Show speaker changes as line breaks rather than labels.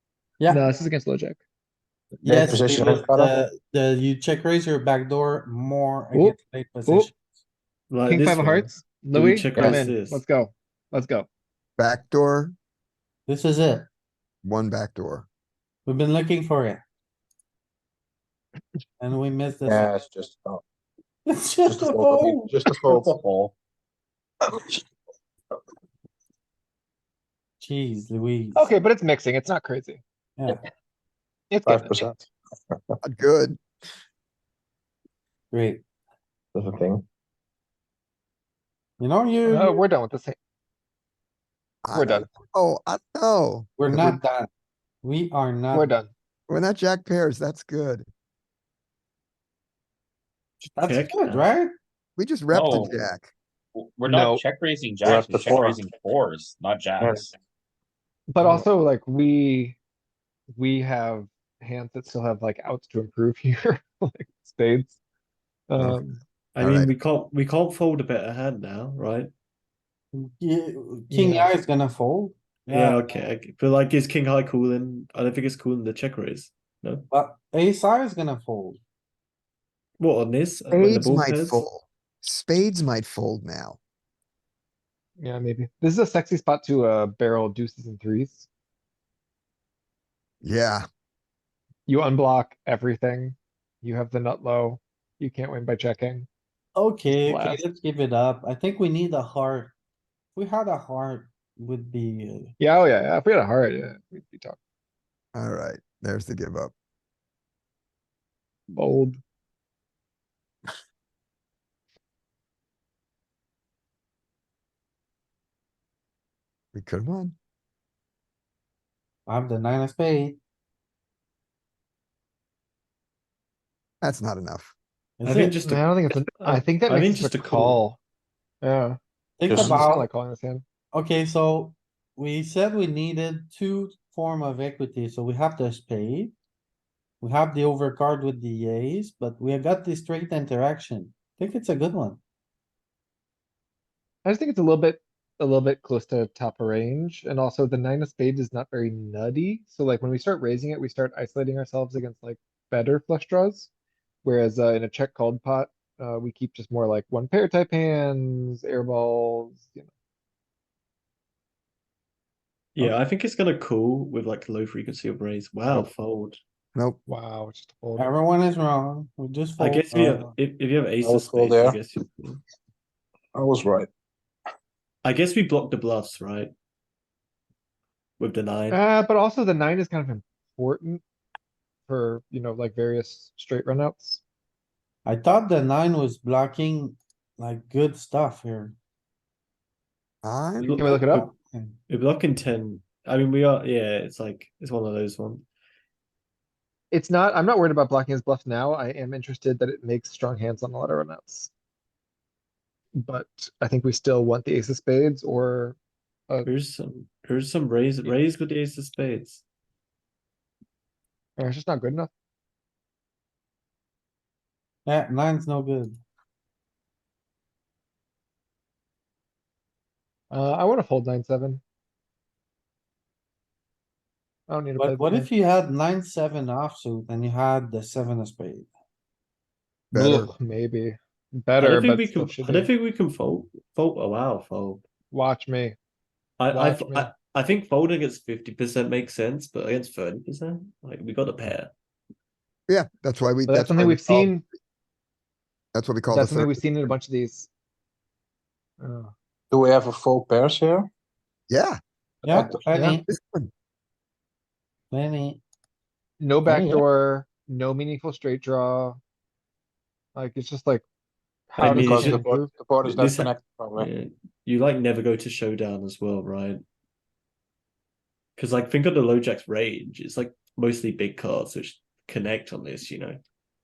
Yeah.
No, this is against LoJack.
Yes,
position
because
of cutoff.
the, the, you check raise your backdoor more
Oh,
against late position.
Like
King
Uh, this
five of
one.
hearts,
Do we
Louis,
check
come
raise
in,
this?
let's go, let's go.
Backdoor,
This is it.
one backdoor.
We've been looking for it. And we missed this.
Yeah, it's just, oh,
It's
just
just
a
a
fold, I mean,
fold.
just a fold. Fold.
Jeez Louise.
Okay, but it's mixing, it's not crazy.
Yeah.
It's
Five
good.
percent,
Not Good.
Great.
that's the thing.
You know,
Uh,
you,
we're done with this, hand.
I
we're
don't
done,
know. Oh, I don't know.
we're not done. We are
Uh,
not.
we're done.
We're not jack pairs. That's good.
That's
Check
good,
now.
right?
We just repped
No.
Oh.
the jack.
W- We're
No.
not check raising
have
jacks,
to
we're check
four.
raising fours, not jacks.
But
Yeah.
also like we, we have hands that still have like outs to improve here, like spades. Um,
I
All
mean,
right.
we can't we can't fold a better hand now, right?
You- King
Yeah.
eye is gonna fold.
Yeah, okay. I g- But like, is king high cool? And I don't think it's cool in the check raise. No.
But ace high is gonna fold.
What on this? When the
Spades
ball
might
pairs?
fold. Spades might fold now.
yeah, maybe. This is a sexy spot to, uh, barrel deuces and threes.
Yeah,
You unblock everything. You have the nut low. You can't win by checking.
Okay, okay,
Blast.
let's give it up. I think we need a heart. If We had a heart would be, uh,
Yeah, oh yeah, yeah, if we had a heart, yeah, we'd be talking
alright, there's the give up.
bold.
We could have won.
I'm the nine of spade.
That's not enough.
I
Is
think
it?
just
I
a,
don't think it's, an- I think that
I mean,
makes
just
it a
a call.
call. Yeah,
Think
I
Just-
about,
like calling this hand.
okay, so we said we needed two form of equity, so we have the spade. We have the overcard with the ace, but we have got the straight interaction. I think it's a good one.
I just think it's a little bit, a little bit close to top of range, and also the nine of spades is not very nutty, so like when we start raising it, we start isolating ourselves against like better flush draws. Whereas, uh, in a check called pot, uh, we keep just more like one pair type hands, air balls, you know.
yeah, I think it's gonna cool with like low frequency of raise. Wow, fold.
Nope,
Wow, just fold.
Everyone is wrong. We just
I
fold.
guess if you have,
Ah.
Uh,
if, if you have ace
I'll
of
call
spades, I
there.
guess you. cool.
I was right.
I guess we block the bluffs, right? With the nine.
Uh, but also the nine is kind of important for, you know, like various straight runouts.
I thought the nine was blocking like good stuff here.
I'm,
Look-
Can we look it up?
And
We're blocking ten. I mean, we are. Yeah, it's like it's one of those ones.
It's not, I'm not worried about blocking his bluff now. I am interested that it makes strong hands on a lot of runouts. But I think we still want the ace of spades or,
Here's some. Here's some raise. Raise with the ace of spades.
or it's just not good enough.
Yeah, eh, nine's no good.
Uh, I wanna fold nine, seven. I don't need to play.
But what if you had nine, seven offsuit and you had the seven of spade?
better,
Maybe,
I
better,
don't think
but
we
still
can.
should
I don't
be.
think we can fold. Fold. Oh wow, fold.
Watch me.
I I,
Watch me.
I I think folding against fifty percent makes sense, but against thirty percent, like we got a pair.
yeah, that's why we,
But that's
that's why
something
we
we've
call,
seen,
that's what we call the
that's something
third.
we've seen in a bunch of these. Uh,
Do we have a full pairs here?
Yeah,
Yeah,
thought-
plenty,
this one,
plenty.
No
Yeah, yeah.
backdoor, no meaningful straight draw. Like, it's just like.
I
How
mean,
does
Because
it
should-
the board,
improve?
the board is not
This-
connected probably.
Yeah. You like never go to showdown as well, right? Because like think of the low jacks range. It's like mostly big cards which connect on this. You know.